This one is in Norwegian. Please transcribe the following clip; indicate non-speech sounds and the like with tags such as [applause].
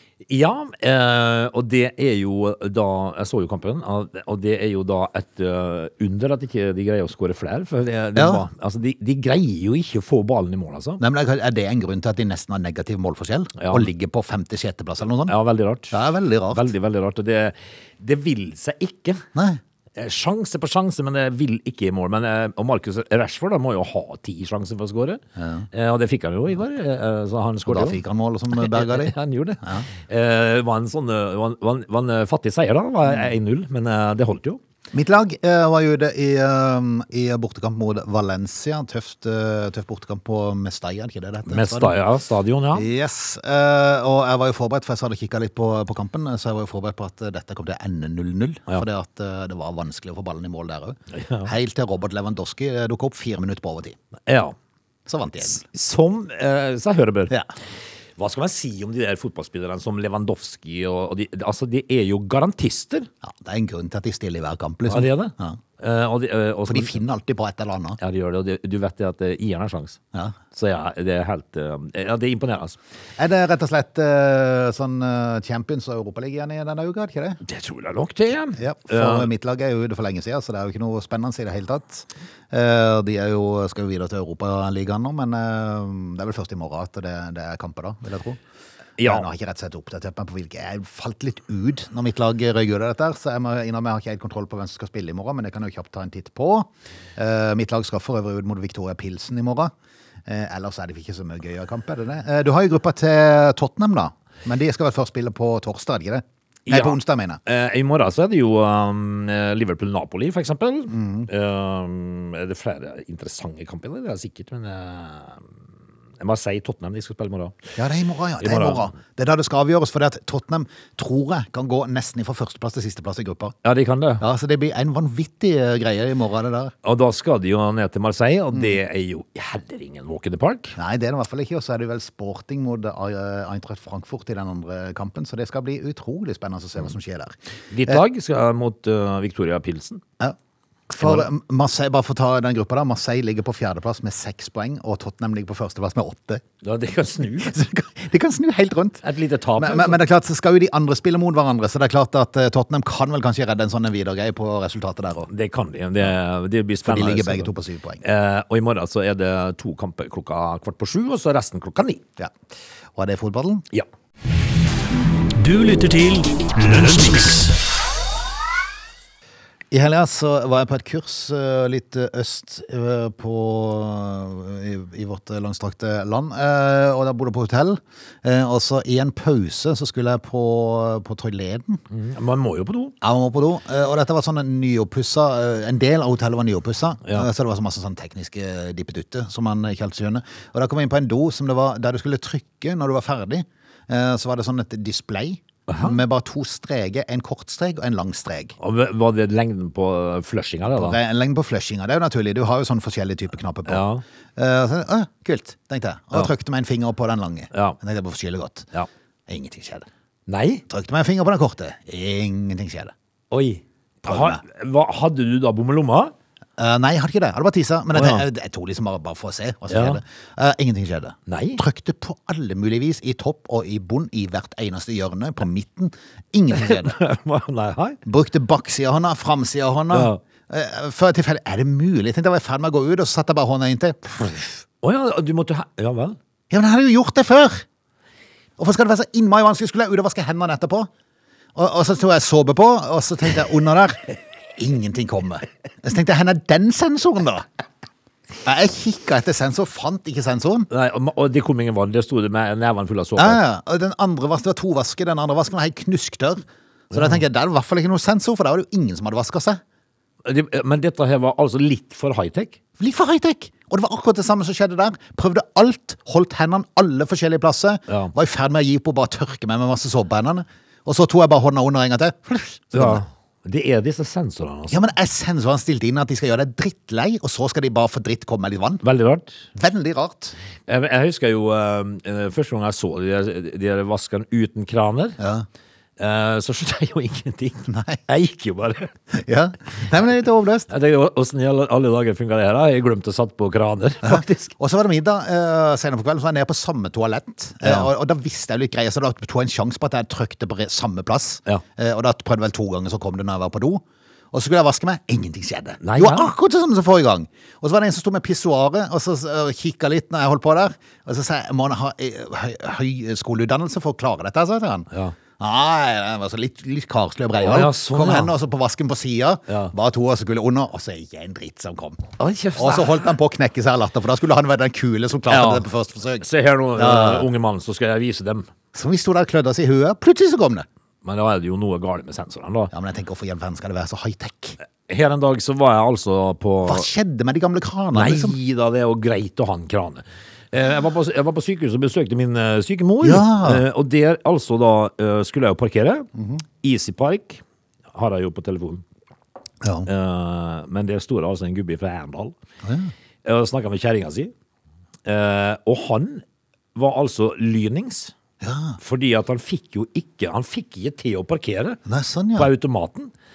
Ja, eh, og det er jo da Jeg så jo kampen, og og det er jo da et eh, under at ikke de greier å skåre flere. For det, det Ja. var, altså, de, de greier jo ikke å få ballen i mål, altså. Nei, men Er det en grunn til at de nesten har negativ målforskjell? Ja. Og ligger på femte-sjetteplass eller noe sånt? Ja, veldig rart. Det er veldig rart. Veldig, veldig rart. Og det, det vil seg ikke. Nei. Eh, Sjanse på sjanse, men det vil ikke i mål. Men, eh, og Marcus Rashford da, må jo ha ti sjanser for å skåre, eh, og det fikk han jo i går. Eh, så Og han da skåret jo. fikk han målet [laughs] som berga de. Han gjorde det. Eh, var en sånn, eh, var en, var en, var en eh, fattig seier, da. Var Mm. 1-0, men eh, det holdt jo. Mitt lag eh, var jo ute i, eh, i bortekamp mot Valencia. Tøft, eh, tøff bortekamp på Mestalla, er det ikke det det heter? Med Staya stadion, ja. Yes, eh, og jeg var jo forberedt, for jeg så hadde kikka litt på, på kampen, så jeg var jo forberedt på at eh, dette kom til å ende 0-0. Ja. For at eh, det var vanskelig å få ballen i mål der òg. [laughs] Helt til Robert Lewandowski eh, dukka opp fire minutter på overtid. ja. Så vant de igjen. Som eh, seg høre bør. Ja. Hva skal man si om de der fotballspillerne som Lewandowski og, og de, Altså, de er jo garantister. ja, Det er en grunn til at de stiller i hver kamp, Ja, liksom. de er det. Ja. Eh, og de, eh, og For de som- finner alltid på et eller annet. Ja, de gjør det, og det, du vet det at eh, ieren har sjans. Ja. Så ja, det er helt eh, Ja, det er imponerende. Er det rett og slett eh, sånn eh, Champions og Europaliga igjen i denne uka, er det ikke det? Det tror jeg nok Eh, det er. Ja, for mitt lag er jo ute for lenge siden, så det er jo ikke noe spennende i det hele tatt. Eh, De er jo, skal jo videre til Europaligaen nå, men eh, det er vel først i morgen at det, det er kamper da, vil jeg tro. Ja. Men Jeg har ikke rett og slett oppdatert meg på hvilke. Jeg falt litt ut når mitt lag røyk ut av dette, her, så jeg må innrømme jeg har ikke helt kontroll på hvem som skal spille i morgen, men det kan jeg jo kjapt ta en titt på. Eh, Mitt lag skal for øvrig ut mot Victoria Pilsen i morgen. Eh, Ellers er det ikke så mye gøyere kamp, er det det? Eh, Du har jo gruppa til Tottenham da, men de skal vel først spille på torsdag, er det ikke det? Nei, Ja. på onsdag, mener jeg. Eh, I morgen så er det jo um, eh, Liverpool-Napoli, for eksempel. Mm. Um, er det flere interessante kamper? Det er sikkert, men eh, jeg må si Tottenham de skal spille i morgen. Ja, det er i morgen, ja. I Det er, i morgen. morgen. det er da det skal avgjøres, for det at Tottenham tror jeg kan gå nesten fra førsteplass til sisteplass i gruppa. Ja, de kan det. Ja, Så det blir en vanvittig eh, greie i morgen, det der. Og da skal de jo ned til Marseille, og det Mm. er jo heller ingen walk in the park. Nei, det er det i hvert fall ikke. Og så er det vel sporting mot eh, Eintracht Frankfurt i den andre kampen, så det skal bli utrolig spennende å se hva som skjer der. Ditt lag skal mot eh, Victoria Pilsen. Ja. For eh, Marseille, bare for å ta den gruppa der, Marseille ligger på fjerdeplass med seks poeng, og Tottenham ligger på førsteplass med åtte. [laughs] Ja, det kan snu. Så det kan, det kan snu helt rundt. Et lite tap. Men, men, men det er klart, så skal jo de andre spille mot hverandre, så det er klart at eh, Tottenham kan vel kanskje redde en sånn en videre greie på resultatet der òg. Det kan de. Det, det blir For de spennende. ligger begge to på syv poeng. Eh, og i morgen så er det to kamper klokka kvart på sju, og så resten klokka ni. Ja. Og er det fotballen? Ja. Du lytter til Lunsjmix. I helga så var jeg på et kurs eh, litt eh, øst eh, på, i, i vårt eh, langstrakte land. eh, og der bodde jeg på hotell. Eh, og så i en pause så skulle jeg på, på toileten. Man må jo på do. Jeg må på do. eh, og dette var sånn en nyoppussa eh, En del av hotellet var nyoppussa, Ja. eh, så det var så masse sånn tekniske dippedutter som man ikke helt skjønner. Og da kom jeg inn på en do som det var, der du skulle trykke når du var ferdig. eh, så var det sånn et display med bare to streker. En kort strek og en lang strek. Og v- Var det lengden på flushinga, det, da? Det er en lengde på flushinga, det er jo naturlig. Du har jo sånn forskjellige typer knapper på. Ja. Eh, så, «Å, kult, tenkte jeg. Og Ja. trykte meg en finger på den lange. Ja. Jeg tenkte på forskjellig godt. Ja. Ingenting skjedde. Nei? Trykte meg en finger på den korte. Ingenting skjedde. Oi. Ha, hva, hadde du da bommelomma? Eh, nei, jeg hadde ikke det. Jeg hadde bare tisa. Men jeg, Å, ja. tenkte- jeg tok liksom bare, bare for å se hva som Ja. skjedde. Eh, ingenting skjedde. Nei. Trykte på alle mulige vis, i topp og i bunn, i hvert eneste hjørne, på midten. Ingenting [laughs] skjedde. [laughs] Nei, hei. Brukte baksida av hånda, framsida av hånda. Ja. Eh, før tilfellet Er det mulig? Jeg tenkte jeg var i ferd med å gå ut, og så satte jeg bare hånda inntil. Å ja, du måtte he- Ja vel. Ja, men jeg hadde jo gjort det før! Hvorfor skal det være så innmari vanskelig? Skulle jeg ut og vaske hendene etterpå? Og, og så tok jeg såpe på, og så tenkte jeg under der Ingenting kommer. Så tenkte jeg, hvor er den sensoren, da? Ja, Jeg kikka etter sensor, fant ikke sensoren. Nei, og, ma- og det kom ingen vann. Der sto det med nevene fulle av såpe. Ja, ja. Og den andre vasken, det var to vasker, den andre vasken var helt knusktørr. Så da tenkte jeg, der er det i hvert fall ikke noe sensor, for der var det jo ingen som hadde vaska seg. Det- Men dette her var altså litt for high-tech. Litt for high-tech. Og det var akkurat det samme som skjedde der. Prøvde alt, holdt hendene alle forskjellige plasser. Ja. Var i ferd med å gi opp og bare tørke meg med masse såpe på hendene. Og så tok jeg bare hånda under en gang til. Så kom det. Det er disse sensorene, altså. Ja, men jeg sender sånn stilt inn at de skal gjøre deg drittlei, og så skal de bare for dritt komme med litt vann. Veldig rart. Veldig rart. Jeg, jeg husker jo eh, eh, første gang jeg så de, der- de der vaskene uten kraner. eh, så skjønte jeg jo [laughs] ingenting. Nei. Jeg gikk jo bare. Ja. Nei, men det er litt overløst. Jeg tenkte, Åssen i alle, alle dager funka det her? da? Jeg glemte å satt på kraner, faktisk. Og så var det middag eh, senere på kvelden, så var jeg nede på samme toalett. Eh, Ja. og, og da visste jeg litt greier, så da tok jeg en sjanse på at jeg trykte på re- samme plass. Ja. Eh, og da prøvde jeg vel to ganger, så kom det når jeg var på do. Og så skulle jeg vaske meg. Ingenting skjedde. Nei, jo, ja. akkurat sånn som forrige gang. Og så var det en som sto med pissoaret og så uh, kikka litt når jeg holdt på der. Og så sa jeg må han ha eh, høy, høy skoleutdannelse for å klare dette, sa jeg til han. Ja. Nei, det var så litt, litt karslig og Å, breial. ja, sånn, kom ja. hen og så på vasken på sida. Ja. Bare to, og så skulle under, og så ikke en dritt som kom. Oi, kjeft. Og så holdt han på å knekke seg av latter, for da skulle han være den kule som klarte Ja. det på første forsøk. Se her nå, eh, unge mann, så skal jeg vise dem. Så vi sto der og klødde oss i huet, plutselig så kom det. Men da er det jo noe galt med sensorene, da. Ja, men jeg tenker, hvorfor i all verden skal det være så high-tech? Her en dag så var jeg altså på Hva skjedde med de gamle kranene? Nei Liksom? da, det er jo greit å ha en krane. Eh, Jeg var, på, jeg var på sykehus og besøkte min eh, syke mor. Ja. eh, Og der altså da eh, skulle jeg jo parkere. Easy Park har jeg jo på telefonen. Ja. Eh, Men der sto det altså en gubbe fra Erndal eh, og snakka med kjerringa si. Eh, Og han var altså lynings. Fordi at han fikk jo ikke Han fikk ikke til å parkere Nei, sånn, på ja. automaten.